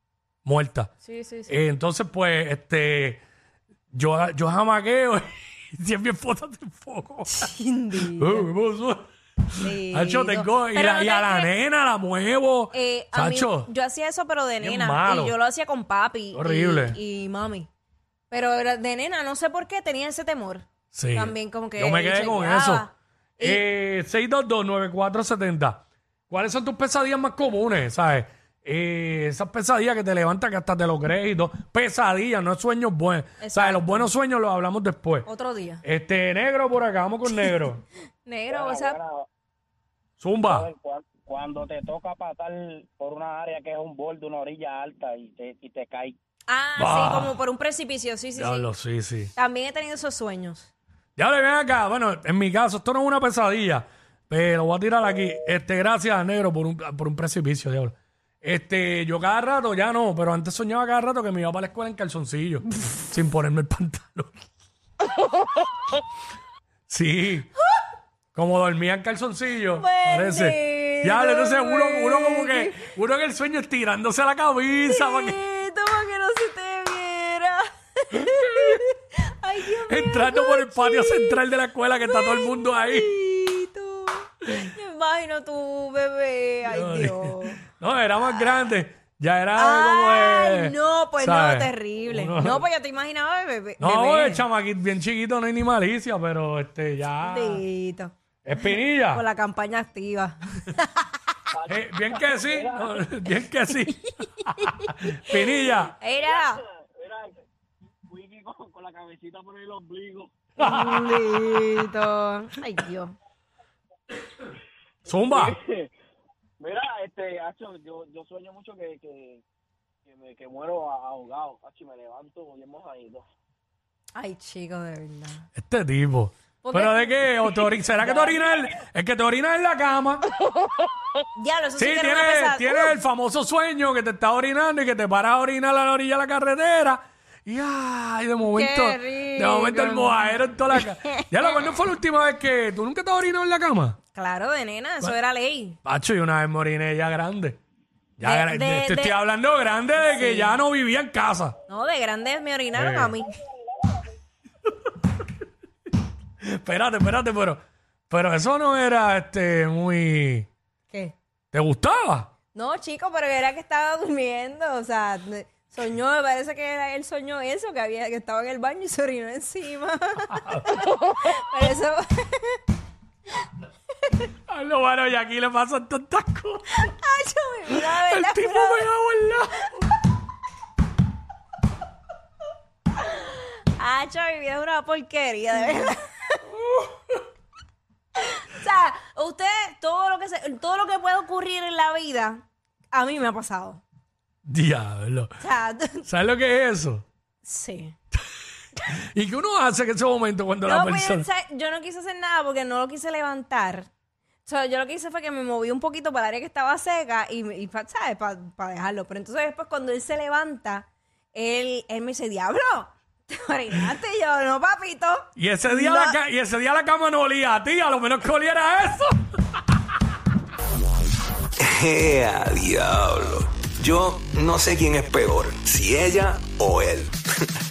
muerta. Sí, sí, sí. Eh, entonces, pues, este, yo, yo jamaqueo y siempre foto de foco. Eh, ¿qué pasó? Hacho, tengo- y, Pero la, no y a te la creas- nena la muevo. Eh, a mí- Sacho, yo hacía eso, pero de Bien nena. malo. Y yo lo hacía con papi. y- Horrible. Y, mami. Pero era de nena, no sé por qué tenía ese temor. sí. También como que. Yo me quedé con chequeaba. eso. Y- Eh, 6229470. ¿Cuáles son tus pesadillas más comunes, sabes? Eh, esas pesadillas que te levantan que hasta te lo crees y todo. Pesadillas, no sueños buenos. ¿Sabes? Exacto. Los buenos sueños los hablamos después. Otro día. Este, negro por acá, vamos con negro. Negro, Buena, o sea. buena. Zumba. Ah, Ah. Joder, cuan- Cuando te toca pasar por una área que es un borde, una orilla alta y te, y te caes. Ah, Bah. sí, como por un precipicio. Sí, sí, sí. Diablo, sí, sí. También he tenido esos sueños. Diablo, ven acá. Bueno, en mi caso, esto no es una pesadilla. Pero voy a tirar aquí. Este, gracias, negro, por un, por un precipicio, diablo. Este, yo cada rato, ya no, pero antes soñaba cada rato que me iba para la escuela en calzoncillo, sin ponerme el pantalón. sí. Como dormía en calzoncillo, parece. Bendito, Diablo, entonces uno, uno como que, uno en el sueño estirándose la cabeza para que- Eh, Toma que no se te viera. Ay, Dios mío. Entrando por el patio Jochi. central de la escuela que está todo el mundo ahí. Bendito. Yo me imagino tu bebé. Ay, Dios. No, era más grande. Ya era como Ay, de- no, pues ¿sabes? no, terrible. Uno- No, pues yo te imaginaba bebé. No, bebé. el chamaquito bien chiquito no hay ni malicia, pero este ya. Bendito. Con Espinilla. la campaña activa. Eh, bien que sí. no, bien que sí. Espinilla. Era. Wiki con, la cabecita por el ombligo. Bendito. Ay, Dios. Zumba. Mira, este, Acho, yo, yo sueño mucho que, que, que, me, que muero a- ahogado. Acho, y me levanto bien mojadito. Ay, chico, de verdad. Este tipo. ¿Por Pero qué? de qué, O te ori- ¿será que te orinas? Es que te orinas en la cama. Diablo, eso sí, Sí, que era tienes, una pesada- tienes el famoso sueño que te está orinando y que te paras a orinar a la orilla de la carretera. Y ay, de momento, Qué de momento el rico. mojadero en toda la cama. ya lo ¿cuándo fue la última vez que tú nunca te has orinado en la cama? Claro, de nena, eso era ley. Pacho, yo una vez me oriné ya grande. Ya De- gra- de- te de- estoy hablando grande de que ya no vivía en casa. No, de grandes me orinaron Eh. a mí. Espérate, espérate, pero, pero eso no era este muy. ¿Qué? ¿Te gustaba? No, chico, pero era que estaba durmiendo, o sea, ne- soñó, me parece que era él soñó eso, que había que estaba en el baño y se orinó encima. pero eso Ay, lo bueno, y aquí le pasan tantas cosas. Ay, yo me- mira, de El verdad, tipo pero- me ha volado. Ah, chaval, mi vida es una porquería, de verdad. o sea, ustedes, todo lo que se, todo lo que puede ocurrir en la vida, a mí me ha pasado. Diablo. O sea, ¿Sabes lo que es eso? sí. ¿Y qué uno hace en ese momento cuando No, la pues, persona... ¿sabes? yo no quise hacer nada porque no lo quise levantar. O sea, yo lo que hice fue que me moví un poquito para el área que estaba seca y, me- y pa- ¿sabes? Para dejarlo. Pero entonces después cuando él se levanta, él, él me dice, diablo, te orinaste Y yo, no, papito. Y ese, día No. la ca- y ese día la cama no olía a ti, a lo menos que oliera a eso. ¡Ea, ¡Eh, diablo! Yo no sé quién es peor, si ella o él.